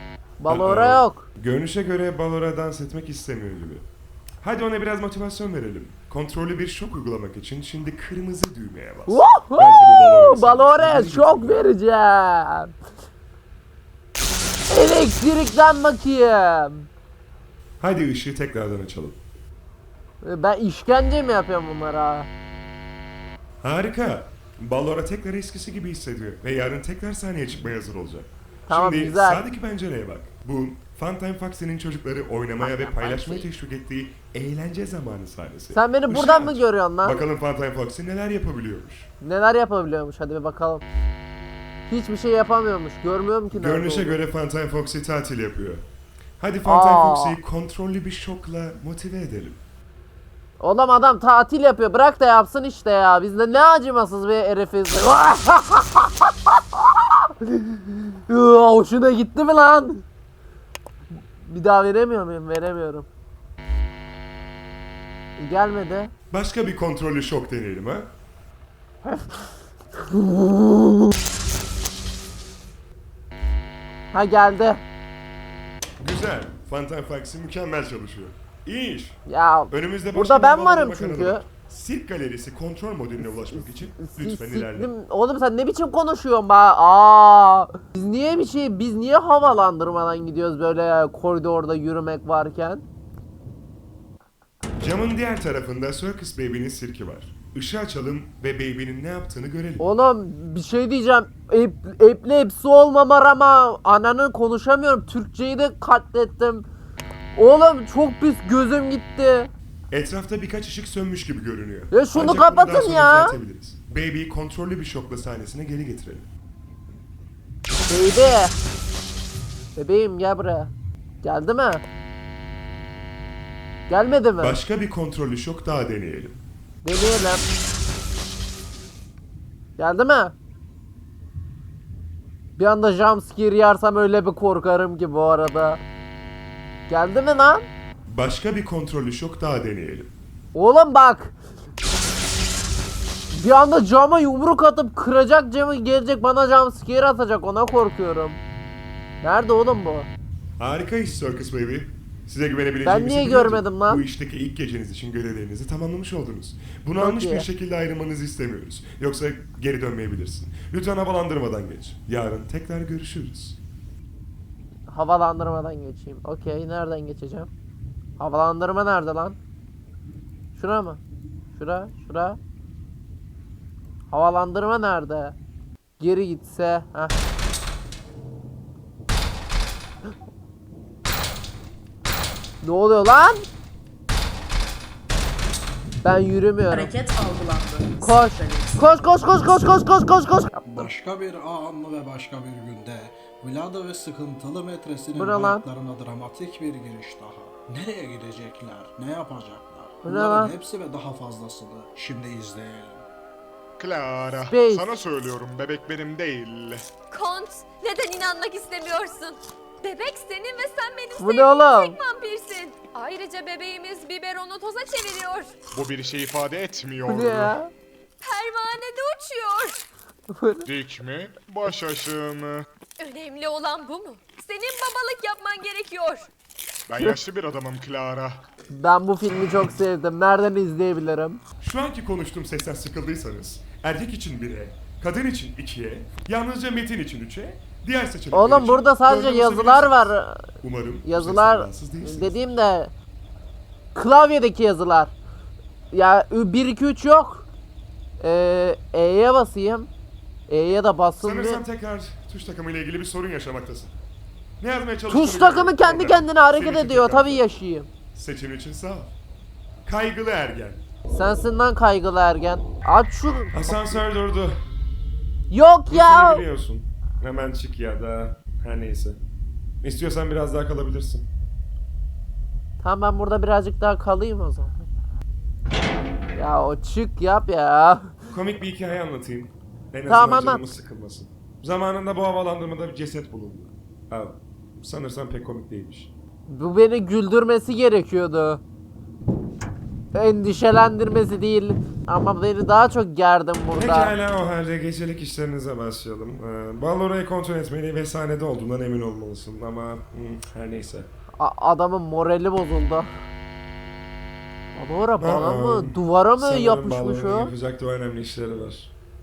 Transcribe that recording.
Balora Aa, yok. Görünüşe göre Balora dans etmek istemiyor gibi. Hadi ona biraz motivasyon verelim. Kontrollü bir şok uygulamak için şimdi kırmızı düğmeye bas. Woohoo! Balora'ya Balora'ya sarılsın. çok vereceğim. Elektrikten bakayım. Hadi ışığı tekrardan açalım. Ben işkence mi yapıyorum bunlara? Harika. Balora tekrar eskisi gibi hissediyor ve yarın tekrar sahneye çıkmaya hazır olacak. Tamam, Şimdi güzel. sağdaki pencereye bak. Bu Funtime Foxy'nin çocukları oynamaya ve paylaşmaya teşvik ettiği eğlence zamanı sahnesi. Sen beni buradan mı aç. görüyorsun lan? Bakalım Funtime Foxy neler yapabiliyormuş. Neler yapabiliyormuş hadi bir bakalım. Hiçbir şey yapamıyormuş. Görmüyorum ki nerede Görünüşe olduğunu. göre Funtime Foxy tatil yapıyor. Hadi Funtime Aa. Foxy'yi kontrollü bir şokla motive edelim. Oğlum adam tatil yapıyor. Bırak da yapsın işte ya. Biz de ne acımasız bir herifiz. Hoşuna gitti mi lan? Bir daha veremiyor muyum? Veremiyorum. Gelmedi. Başka bir kontrollü şok deneyelim ha. Ha geldi. Güzel. Funtime Foxy mükemmel çalışıyor. İyi iş. Ya Önümüzde Burada başka ben bir varım bağlama kanalı çünkü. var. Sirk galerisi kontrol modeline ulaşmak için lütfen ilerle. Oğlum sen ne biçim konuşuyorsun be? Aa! Biz niye bir şey biz niye havalandırmadan gidiyoruz böyle koridorda yürümek varken? Camın diğer tarafında Circus Baby'nin sirki var. Işığı açalım ve Baby'nin ne yaptığını görelim. Oğlum bir şey diyeceğim. Ep, eple hepsi olmama ama ananı konuşamıyorum. Türkçeyi de katlettim. Oğlum çok pis gözüm gitti. Etrafta birkaç ışık sönmüş gibi görünüyor. Ya şunu Ancak kapatın sonra ya. düzeltebiliriz. Baby'yi kontrollü bir şokla sahnesine geri getirelim. Baby. Bebeğim gel buraya. Geldi mi? Gelmedi mi? Başka bir kontrollü şok daha deneyelim. Deneyelim. Geldi mi? Bir anda jumpscare yersem öyle bir korkarım ki bu arada. Geldi mi lan? Başka bir kontrollü şok daha deneyelim. Oğlum bak. Bir anda cama yumruk atıp kıracak camı gelecek bana cam scare atacak ona korkuyorum. Nerede oğlum bu? Harika iş Circus Baby. Size güvenebileceğimizi Ben niye biliyordum. görmedim lan? Bu işteki ilk geceniz için görevlerinizi tamamlamış oldunuz. Bunu Çok almış iyi. bir şekilde ayrılmanızı istemiyoruz. Yoksa geri dönmeyebilirsin. Lütfen havalandırmadan geç. Yarın tekrar görüşürüz. Havalandırmadan geçeyim. Okey nereden geçeceğim? Havalandırma nerede lan? Şura mı? Şura, şura. Havalandırma nerede? Geri gitse. Heh. Ne oluyor lan? Ben yürümüyorum. Hareket algılandı. Koş. Koş koş koş koş koş koş koş koş. Başka bir an ve başka bir günde Vlada ve sıkıntılı metresinin Bu ne lan? hayatlarına dramatik bir giriş daha. Nereye gidecekler? Ne yapacaklar? Bunların lan? hepsi ve daha fazlasını şimdi izleyelim. Clara, Space. sana söylüyorum bebek benim değil. Kont, neden inanmak istemiyorsun? Bebek senin ve sen benim Bu ne sevdiğim oğlum? tek vampirsin. Ayrıca bebeğimiz biberonu toza çeviriyor. Bu bir şey ifade etmiyor. Bu ne ya? Pervanede uçuyor. Dik mi? Baş aşağı mı? Önemli olan bu mu? Senin babalık yapman gerekiyor. Ben yaşlı bir adamım Clara. Ben bu filmi çok sevdim. Nereden izleyebilirim? Şu anki konuştuğum sesten sıkıldıysanız erkek için 1'e, kadın için 2'ye, yalnızca metin için 3'e, diğer seçenekler Oğlum için burada sadece yazılar var. Umarım bu sesten Yazılar rahatsız değilsiniz. dediğimde klavyedeki yazılar. Ya 1 2 3 yok. Ee, E'ye basayım. E'ye de basılmıyor. Sanırsam tekrar tuş takımı ile ilgili bir sorun yaşamaktasın. Ne yazmaya çalıştığını Tuş takımı biliyorum. kendi kendine hareket Senin için ediyor. tekrar. Tabii yaşayayım. Seçim için sağ ol. Kaygılı ergen. Sensin lan kaygılı ergen. Aç şu. Asansör durdu. Yok ya. biliyorsun. Hemen çık ya da her neyse. İstiyorsan biraz daha kalabilirsin. Tamam ben burada birazcık daha kalayım o zaman. Ya o çık yap ya. Komik bir hikaye anlatayım. En azından Tamam, anlat. canımız sıkılmasın. Zamanında bu havalandırmada bir ceset bulundu. Ha, sanırsam pek komik değilmiş. Bu beni güldürmesi gerekiyordu. Endişelendirmesi değil. Ama beni daha çok gerdim burada. Pekala o halde gecelik işlerinize başlayalım. Ee, bal orayı kontrol etmeli ve sahnede olduğundan emin olmalısın ama hmm, her neyse. A- adamın morali bozuldu. Baba bana mı? Duvara mı Sanırım yapışmış o? Yapacak daha önemli işleri var.